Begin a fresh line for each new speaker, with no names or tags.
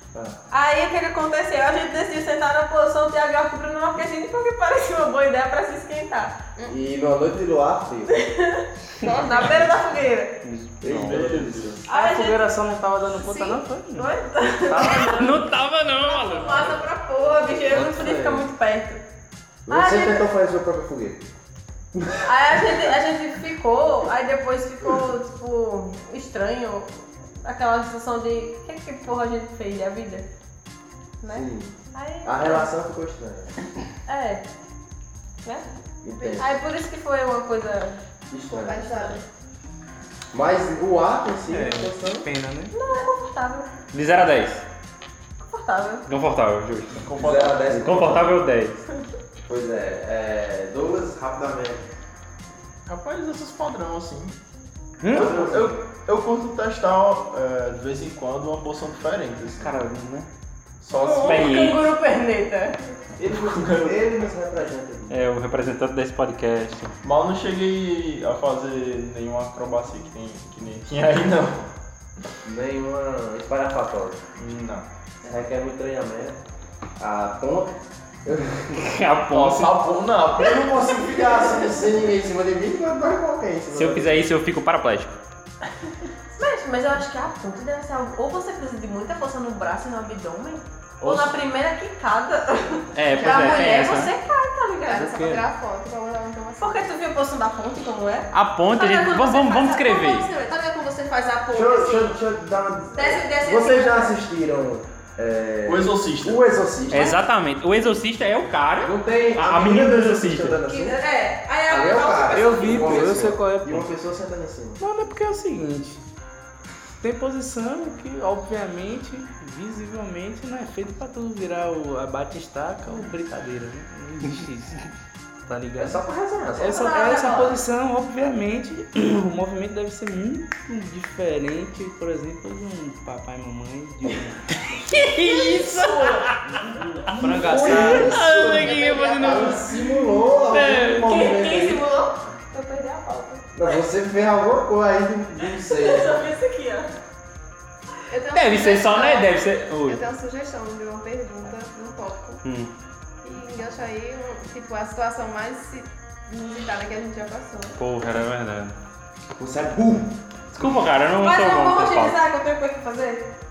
Ah.
Aí o que, que aconteceu? A gente decidiu sentar na posição de H Bruno no Marquezine porque parecia uma boa ideia pra se esquentar.
E numa noite de luar frio.
Na beira da fogueira.
A
Ai,
fogueira só não tava dando conta,
Sim.
não? Foi?
Oi?
Não tava não, maluco.
Massa pra porra, bicho. Eu não podia ficar muito perto. Ai,
Você
gente.
tentou fazer sua própria fogueira.
Aí a gente, a gente ficou, aí depois ficou, tipo, estranho. Aquela sensação de o que, que porra a gente fez da vida? Né? Aí,
A relação ficou estranha.
É. Né?
Entendo.
Aí por isso que foi uma coisa
Estranha.
conversada.
Mas o ato em si,
É.
é.
Pena, né?
Não, é confortável.
De 0 a 10.
Confortável.
Confortável, justo.
Zero a dez.
Confortável 10.
Pois é, é. Douglas, rapidamente.
Rapaz, esses padrão, assim.
Hum?
Eu, eu, eu curto testar é, de vez em quando uma porção diferente. Assim.
Caralho, né?
Só assim.
Experiência.
Um Canguru perneta.
Ele nos, ele nos representa. aqui.
É o representante desse podcast.
Mal não cheguei a fazer nenhuma acrobacia que nem, que nem tinha aí, não.
é Nenhuma espalhafatória.
Não.
Requer é muito treinamento. Ah, A ponta.
A
Nossa,
ponta.
a bunda, não.
Eu não consigo ficar assim, sem ninguém em cima de mim, mas vai qualquer em cima
Se eu
de mim.
fizer isso, eu fico paraplégico.
Mas, mas eu acho que a ponta deve ser algo. Ou você precisa de muita força no braço e no abdômen, ou, na primeira quicada.
É, pois é,
pra
tem
mulher
essa. né?
você cai, tá ligado?
Era só pra tirar foto, pra mandar uma informação.
Porque tu viu a posição da ponte como é?
A ponta,
Tá
gente.
vendo
Vamos, vamos,
quando você
vamos
faz a-
escrever.
vamos escrever. Tá vendo quando você faz a ponte?
Deixa eu, deixa,
assim?
eu- deixa eu dar uma.
Desce, desce,
Vocês
assim.
já assistiram é,
O exorcista.
O Exorcista?
Exatamente. O exorcista é o cara.
Não tem.
A- a menina tipo, do Exorcista.
andando
Que-
assim?
É, aí
Ali é o cara.
Eu vi,
E uma
pô, eu
pessoa.
sei qual é, pô.
E uma pessoa sentando assim. em cima.
Mano, é porque é o seguinte. Tem posição que, obviamente, visivelmente, não é feito pra tu virar o, a batistaca ou britadeira, né? Não existe isso. Tá
É
ligado?
só pra resenhar. Só
Essa, essa posição, obviamente, o movimento deve ser muito diferente, por exemplo, de um papai e mamãe, de um frango assado.
Ah, que eu
pra- Ela simulou algum
É,
Quem,
movimento
quem
aí.
simulou? Eu perdi a pauta.
Não, Você fez alguma coisa aí um do do seio.
Só isso aqui, ó.
Eu tenho uma
Deve ser só, né?
sugestão.
Deve ser.
Eu
Ui.
tenho uma sugestão de uma pergunta, de um tópico.
Hum.
E engancha aí, um- tipo, a situação mais se- inusitada que a gente já passou.
Porra, era verdade.
Você é burro.
Desculpa, cara, eu não
Mas
sou
eu
bom
vou
com pauta.
utilizar que eu tenho coisa pra fazer.